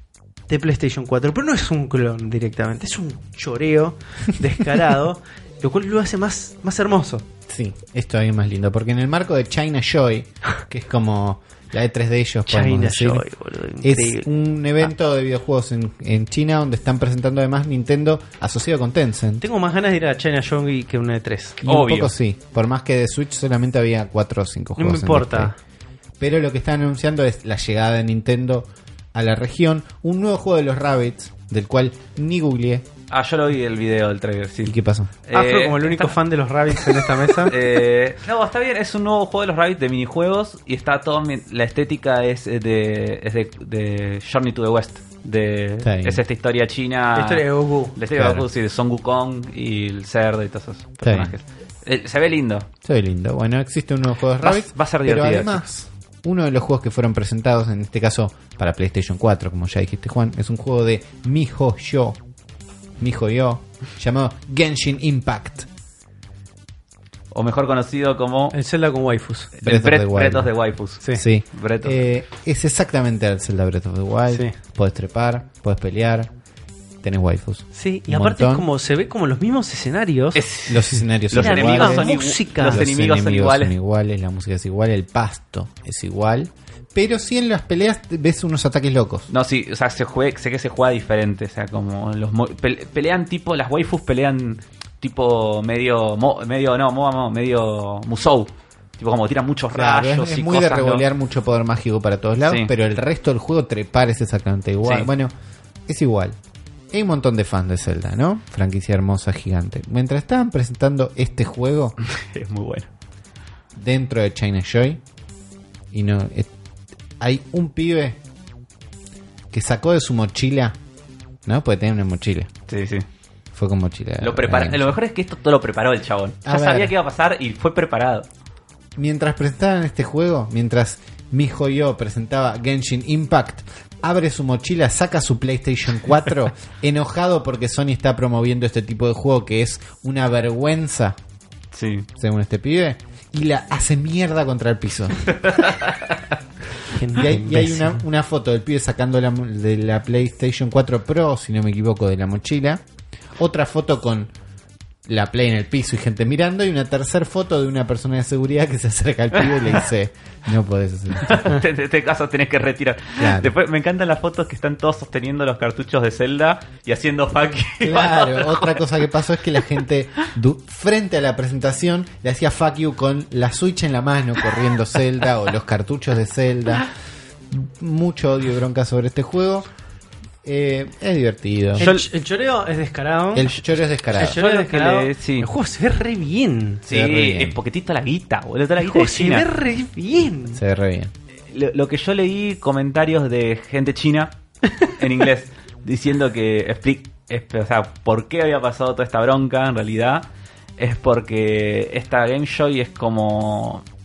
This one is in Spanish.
de PlayStation 4. Pero no es un clon directamente, es un choreo descarado, lo cual lo hace más, más hermoso. Sí, es todavía más lindo. Porque en el marco de China Joy, que es como la E3 de ellos, podemos China decir, Joy, boludo. increíble. Ah. es un evento de videojuegos en, en China donde están presentando además Nintendo asociado con Tencent. Tengo más ganas de ir a China Yogi que una de tres. Y un Obvio. poco sí, por más que de Switch solamente había 4 o 5 No me juegos. en importa. este. Pero lo que están anunciando es la llegada de Nintendo a la región, un nuevo juego de los Rabbits, del cual ni googleé. Ah, yo lo vi el video del trailer, sí. ¿Y qué pasó? Afro Eh, como el único está- fan de los Rabbits en esta mesa. Eh, no, está bien, es un nuevo juego de los Rabbits de minijuegos y está todo. mi- La estética es eh, de, es de, de Journey to the West. De, Está bien. es esta historia china. La historia de Goku. La historia de Claro. Goku, sí, de Son Wukong y el cerdo y todos esos bien. personajes. Eh, se ve lindo. Soy lindo. Bueno, existe un nuevo juego de Va- Rabbids. va a ser Pero divertido, además, uno de los juegos que fueron presentados, en este caso para PlayStation 4, como ya dijiste, Juan, es un juego de Mijo Yo. Mijo Yo. Llamado Genshin Impact. O mejor conocido como. El Zelda con waifus. Breath el of Bret- the Wild. Bretos de Waifus. Sí. Sí. Breath of- Eh, es exactamente el Zelda Breath of the Wild. Sí. Puedes trepar, puedes pelear, tenés waifus. Sí, y Un aparte montón. es como se ve como los mismos escenarios. Es- Los escenarios los la son enemigos iguales. misma son, igu- música. los enemigos son iguales. la música es igual, el pasto es igual. Pero sí en las peleas ves unos ataques locos. No, sí, o sea, se jue- sé que se juega diferente, o sea, como los mo- pe- pelean tipo, las waifus pelean tipo medio, mo- medio no, MOA, no, medio musou, tipo como tiran muchos Claro, es- rayos es, y muy de cosas, ¿no? revolear mucho poder mágico para todos lados, Sí. pero el resto del juego trepar es exactamente igual. Sí. Bueno, es igual. Hay un montón de fans de Zelda, ¿no? Franquicia hermosa, gigante. Mientras estaban presentando este juego Es muy bueno. dentro de China Joy, y no, es- hay un pibe que sacó de su mochila, ¿no? Porque tenía una mochila. Sí, sí. Fue con mochila. eh, Lo, prepara- adentro. lo mejor es que esto todo lo preparó el chabón. A Ya ver. sabía que iba a pasar y fue preparado. Mientras presentaban este juego, mientras Mijo Yo presentaba Genshin Impact, abre su mochila, saca su PlayStation 4, enojado porque Sony está promoviendo este tipo de juego que es una vergüenza, Sí. según este pibe, y la hace mierda contra el piso. Gente Y hay, y hay imbécil. una, una foto del pibe sacando la, mo- de la PlayStation 4 Pro, si no me equivoco, de la mochila. Otra foto con la play en el piso y gente mirando, y una tercera foto de una persona de seguridad que se acerca al pibe y le dice, no podés hacer esto. en este caso tenés que retirar. Claro. Después me encantan las fotos que están todos sosteniendo los cartuchos de Zelda y haciendo fucking. Claro, otra cosa que pasó es que la gente du- frente a la presentación le hacía fuck you con la Switch en la mano corriendo Zelda o los cartuchos de Zelda. Mucho odio y bronca sobre este juego. Eh, es divertido. El, Yo- ch- el choreo es descarado. El choreo es El descarado. choreo es Yo lo que descarado. le- sí. El juego se ve re bien. Sí, Se ve re bien. es porque está la guita, boludo. Está la El guita de juego se China. ve re bien. Se ve re bien. Lo, lo que yo leí comentarios de gente china en inglés diciendo que expli- es- o sea, por qué había pasado toda esta bronca en realidad es porque esta Game Joy es como